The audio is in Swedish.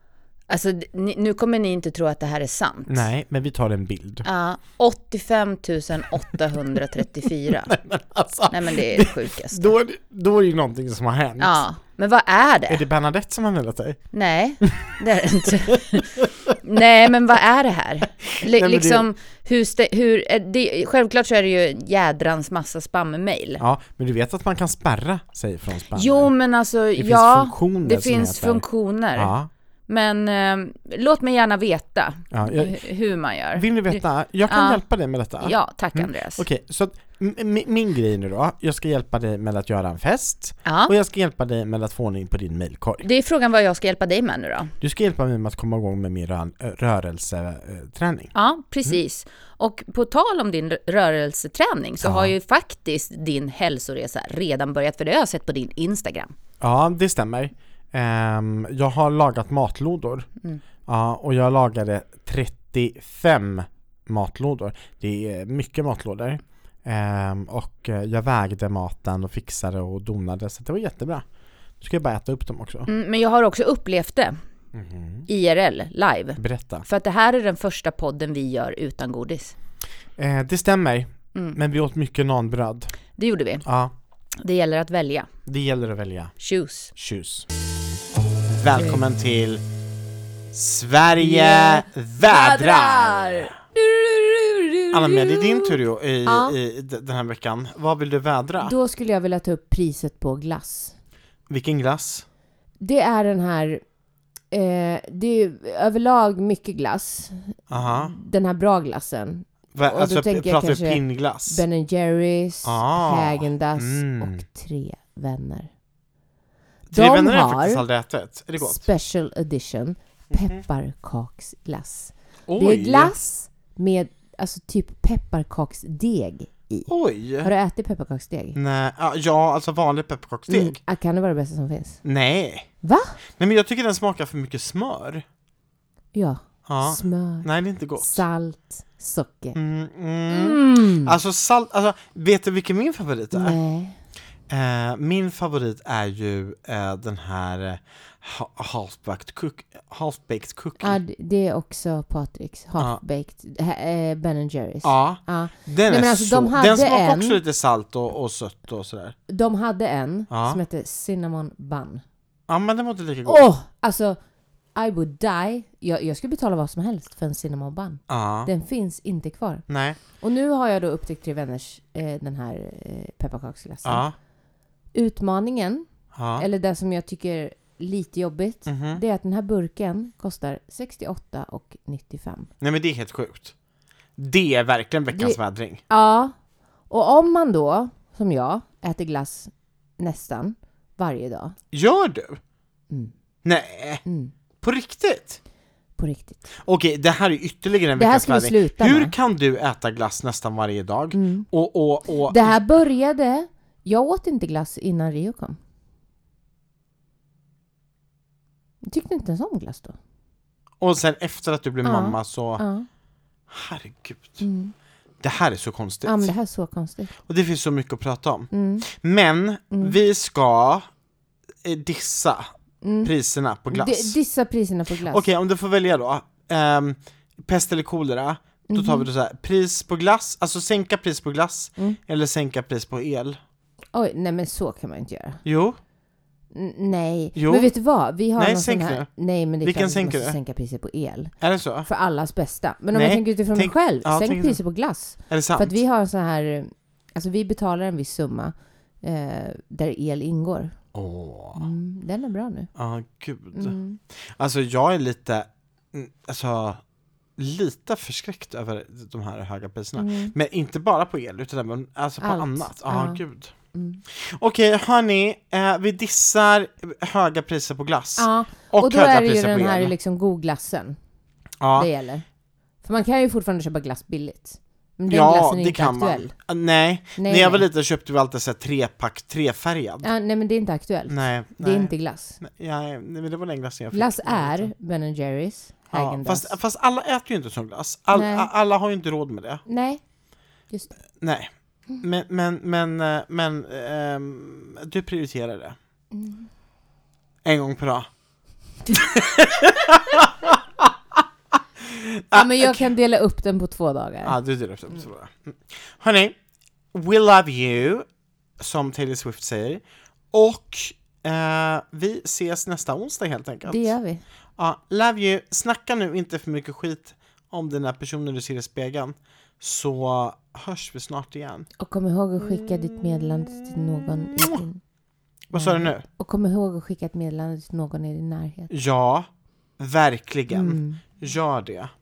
Alltså, d- ni, nu kommer ni inte tro att det här är sant. Nej, men vi tar en bild. Ja, 85 834. Alltså, Nej men det är det sjukaste. då, är det- då är det ju någonting som har hänt. Ja, men vad är det? Är det Bernadette som har mejlat dig? Nej, det är det inte. Nej, men vad är det här? Li- men det- liksom, hur, stä- hur eh, det, självklart så är det ju en jädrans massa spam-mail. Ja, men du vet att man kan spärra sig från spam? Jo, men alltså, finns ja, funktioner det som finns heter- funktioner. Ja. Men eh, låt mig gärna veta ja. Jag, hu- hur man gör. vill du veta? Jag kan Ja. hjälpa dig med detta. Ja, tack Andreas. Okej, så att m- m- min grej nu då, jag ska hjälpa dig med att göra en fest och Ja. jag ska hjälpa dig med att få ordning på din mailkorg. Det är frågan vad jag ska hjälpa dig med nu då. Du ska hjälpa mig med att komma igång med min rö- ö, rörelseträning. Ja, precis. Och på tal om din r- rörelseträning så har ju faktiskt din hälsoresa redan börjat, för det har jag sett på din Instagram. Ja, det stämmer. Ehm, jag har lagat matlådor. Ja, och jag lagade 35 matlådor. Det är mycket matlådor. Ehm, och eh, jag vägde maten och fixade och donade så det var jättebra. Nu ska jag bara äta upp dem också. Mm, men jag har också upplevt det Mhm. IRL, live. Berätta. För att det här är den första podden vi gör utan godis. Eh, det stämmer, Mm. men vi åt mycket naanbröd. Det gjorde vi. Ja, Det gäller att välja. det gäller att välja. Choose. Tjus. Välkommen till Sverige vädrar! Anna-Mia, det är din tur ju i, Ja. i d- den här veckan. Vad vill du vädra? Då skulle jag vilja ta upp priset på glass. Vilken glass? Det är den här... Eh, det är överlag mycket glass. Aha. Den här bra glassen. Va, Och då alltså, tänker jag pratar vi kanske pinnglass? Ben Jerrys, Ah, Häagen-Dazs mm. och Tre Vänner. Tre de vänner har jag har- faktiskt aldrig ätit. Är det gott? Mhm. Special edition pepparkaksglass. Det Oj! är glass med alltså typ pepparkaksdeg i. Oj! Har du ätit pepparkaksdeg? Nej, ja, ja, alltså vanlig pepparkaksdeg. Mm. ah, Kan det vara det bästa som finns? Nej. Va? Nej men jag tycker den smakar för mycket smör. Ja. Ja. Smör, Nej det är inte gott. salt, socker. Mm, mm. Mm. Alltså salt, alltså vet du vilken min favorit är? Nej. Eh, min favorit är ju eh, den här eh, ha- half-baked, cook, half-baked cookie. Ja, d- det är också Patriks half-baked hä- eh, Ben Jerrys. ja, Ja. den men är alltså, så, de hade den smakar en- också lite salt och, och sött och sådär. De hade en Ja. som hette Cinnamon Bun. Ja men den var inte lika god. Åh! alltså, I would die. Jag, jag skulle betala vad som helst för en Cinnamon Bun. Ja, Den finns inte kvar. nej, Och nu har jag då upptäckt Tre Vänners, eh, den här eh, pepparkaksglassen. ja, Utmaningen, ja. eller det som jag tycker är lite jobbigt, Mhm. det är att den här burken kostar 68 och 95. Nej men det är helt sjukt. Det är verkligen veckans vädring. Ja, och om man då, som jag, äter glass nästan varje dag. Gör du? Mm. Nej, Mm, på riktigt? på riktigt. Okej, det här är ytterligare en Det här veckans ska vi vädring. sluta Hur med. kan du äta glass nästan varje dag? Mm. Och, och, och... Det här började... Jag åt inte glass innan Rio kom. Jag tyckte inte ens om glass då. Och sen efter att du blev Ja. mamma så, Ja, herregud. mm. Det här är så konstigt. ja men det här är så konstigt. Och det finns så mycket att prata om. Mm. Men Mm. vi ska eh, dissa Mm. priserna på glass. D- dissa priserna på glass. Okej, om du får välja då. Ehm, pest eller kolera, då tar vi då så här, pris på glass, alltså sänka pris på glass, Mhm. Mm. eller sänka pris på el. Oj, nej men så kan man inte göra. Jo, N- nej. Jo. Men vet du vad? Vi har Nej, någon sänk sån här... det. Nej, men det Vilken är klart att vi sänker måste du? sänka priset på el. är det så? För allas bästa. Men om Nej, jag tänker utifrån tänk- mig själv, ja, tänk sänk så. priset på glass. Är det sant? För att vi har en sån här... eh, Alltså vi betalar en viss summa eh, där el ingår. Åh, Mm, den är bra nu. ja gud. Mm. Alltså jag är lite, mm, alltså lite förskräckt över de här höga priserna. Mm. Men inte bara på el utan även alltså på Allt. annat. Ja, Ja. gud. Mm. Okej, hörni, eh, vi dissar höga priser på glass. Ja, Och, och, då höga är det ju priser den på här el. liksom godglassen det ja. gäller. För man kan ju fortfarande köpa glass billigt. Men den Ja, glassen är det inte kan aktuell. man. Ah, Nej, Nej, när jag var nej. liten köpte vi alltid så här trepack trefärgad. Ja, nej men det är inte aktuellt. Nej, Det är nej. inte glass. Nej, nej, men det var den glassen jag fick. Glass när jag var liten. är Ben Jerrys, Ja, Häagen-Dazs. fast, fast alla äter ju inte sån glass. All, Nej. a- alla har ju inte råd med det. Nej, Nej. Men, men, men, eh, men ehm, du prioriterar det. Mm. En gång per dag. Ah, ja, men jag kan dela upp den på två dagar. Ja, du delar upp det på två. Mm. Hörni, we love you, som Taylor Swift säger. Och eh, vi ses nästa onsdag helt enkelt. det gör vi. Ja, love you. Snacka nu inte för mycket skit om den här personen du ser i spegeln. Så hörs vi snart igen. Och kom ihåg att skicka ditt meddelande till någon i din... Vad sa du nu? Och kom ihåg att skicka ett meddelande till någon i din närhet. Ja, verkligen. Mm. Gör det.